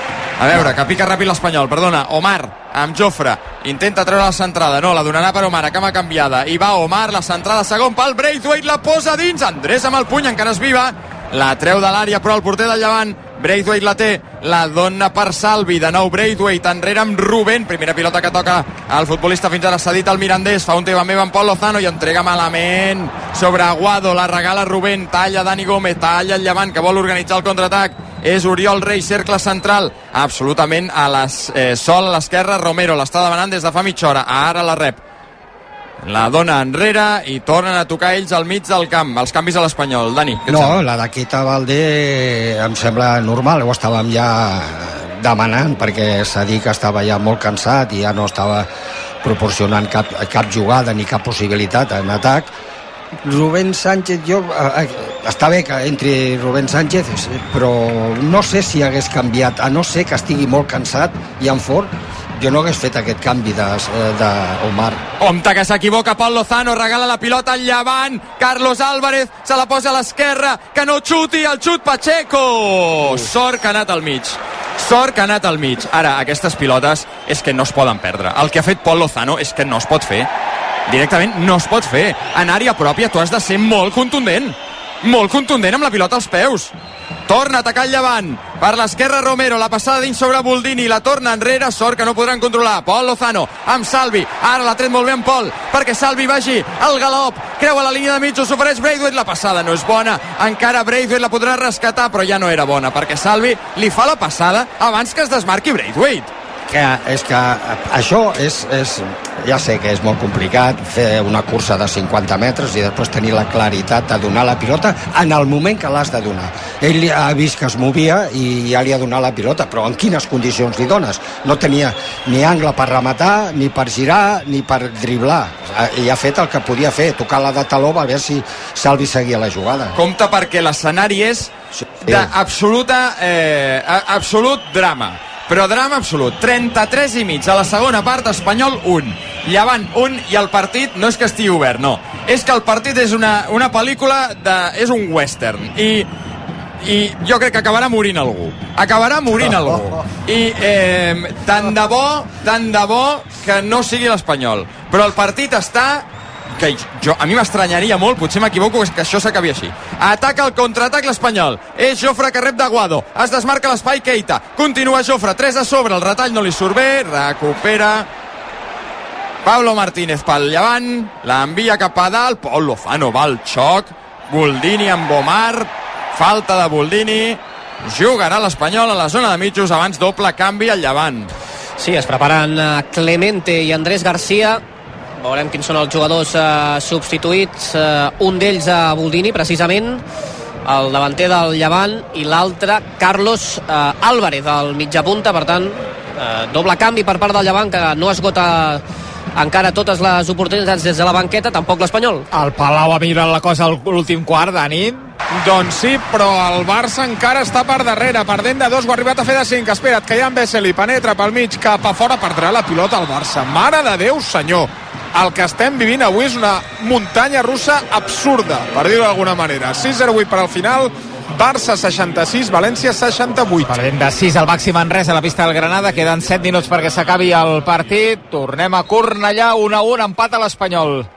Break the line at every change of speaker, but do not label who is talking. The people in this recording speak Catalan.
A veure, que pica ràpid l'Espanyol, perdona, Omar, amb Jofre, intenta treure la centrada, no, la donarà per Omar, a cama canviada, i va Omar, la centrada, segon pal, Braithwaite. La posa dins, Andrés amb el puny, encara és viva, la treu de l'àrea, però el porter del llevant, Braithwaite la té, la dona per Salvi, de nou Braithwaite, enrere amb Rubén, primera pilota que toca el futbolista fins ara cedit al Mirandés, fa un teva meva amb Pol Lozano i entrega malament. Sobre Aguado, la regala Rubén, talla Dani Gómez, talla el llevant que vol organitzar el contraatac, és Oriol Rei, cercle central, absolutament a les, eh, sol a l'esquerra, Romero l'està demanant des de fa mitja hora, ara la rep. La dona enrere i tornen a tocar ells al mig del camp. Els canvis a l'Espanyol. Dani, què
No, la de Quita Valdé em sembla normal, ho estàvem ja demanant perquè s'ha dit que estava ja molt cansat i ja no estava proporcionant cap, cap jugada ni cap possibilitat en atac Rubén Sánchez jo, eh, eh, està bé que entri Rubén Sánchez però no sé si hagués canviat a no ser que estigui molt cansat i en fort jo no hagués fet aquest canvi d'Omar.
Compte que s'equivoca Pol Lozano, regala la pilota al llevant, Carlos Álvarez se la posa a l'esquerra, que no xuti, el xut Pacheco! Sort que ha anat al mig. Sort que ha anat al mig. Ara, aquestes pilotes és que no es poden perdre. El que ha fet Pol Lozano és que no es pot fer. Directament no es pot fer. En àrea pròpia tu has de ser molt contundent. Molt contundent amb la pilota als peus. Torna a atacar el llevant. Per l'esquerra Romero, la passada dins sobre Boldini, la torna enrere, sort que no podran controlar. Pol Lozano, amb Salvi. Ara l'ha tret molt bé en Pol, perquè Salvi vagi al galop. Creua la línia de mig, ho s'ofereix Braithwaite. La passada no és bona. Encara Braithwaite la podrà rescatar, però ja no era bona, perquè Salvi li fa la passada abans que es desmarqui Braithwaite
que és que això és, és, ja sé que és molt complicat fer una cursa de 50 metres i després tenir la claritat de donar la pilota en el moment que l'has de donar ell ha vist que es movia i ja li ha donat la pilota, però en quines condicions li dones? No tenia ni angle per rematar, ni per girar, ni per driblar. I ha fet el que podia fer, tocar la de taló a veure si Salvi seguia la jugada.
Compte perquè l'escenari és d'absoluta eh, absolut drama però drama absolut. 33 i mig a la segona part, Espanyol 1. Llevant 1 i el partit no és que estigui obert, no. És que el partit és una, una pel·lícula, de, és un western. I i jo crec que acabarà morint algú acabarà morint algú i eh, tant de bo tant de bo que no sigui l'Espanyol però el partit està que jo, a mi m'estranyaria molt, potser m'equivoco, que això s'acabi així. Ataca el contraatac l'Espanyol. És Jofre que rep de Guado. Es desmarca l'espai Keita. Continua Jofre, 3 a sobre, el retall no li surt bé, recupera Pablo Martínez pel llevant, l'envia cap a dalt, Pol Lozano va al xoc, Boldini amb Omar, falta de Boldini, jugarà l'Espanyol a la zona de mitjos abans doble canvi al llevant.
Sí, es preparen eh, Clemente i Andrés Garcia veurem quins són els jugadors eh, substituïts eh, un d'ells a Boldini precisament el davanter del Llevant i l'altre Carlos eh, Álvarez al mitja punta per tant eh, doble canvi per part del Llevant que no esgota encara totes les oportunitats des de la banqueta, tampoc l'Espanyol.
El Palau ha millorat la cosa l'últim quart, Dani.
Doncs sí, però el Barça encara està per darrere, perdent de dos, ho ha arribat a fer de cinc. Espera't, que Jan Besseli penetra pel mig, cap a fora, perdrà la pilota al Barça. Mare de Déu, senyor! El que estem vivint avui és una muntanya russa absurda, per dir-ho d'alguna manera. 6-0-8 per al final, Barça 66, València 68.
Perdent de 6 al màxim en res a la pista del Granada, queden 7 minuts perquè s'acabi el partit. Tornem a Cornellà, 1-1, empat a l'Espanyol.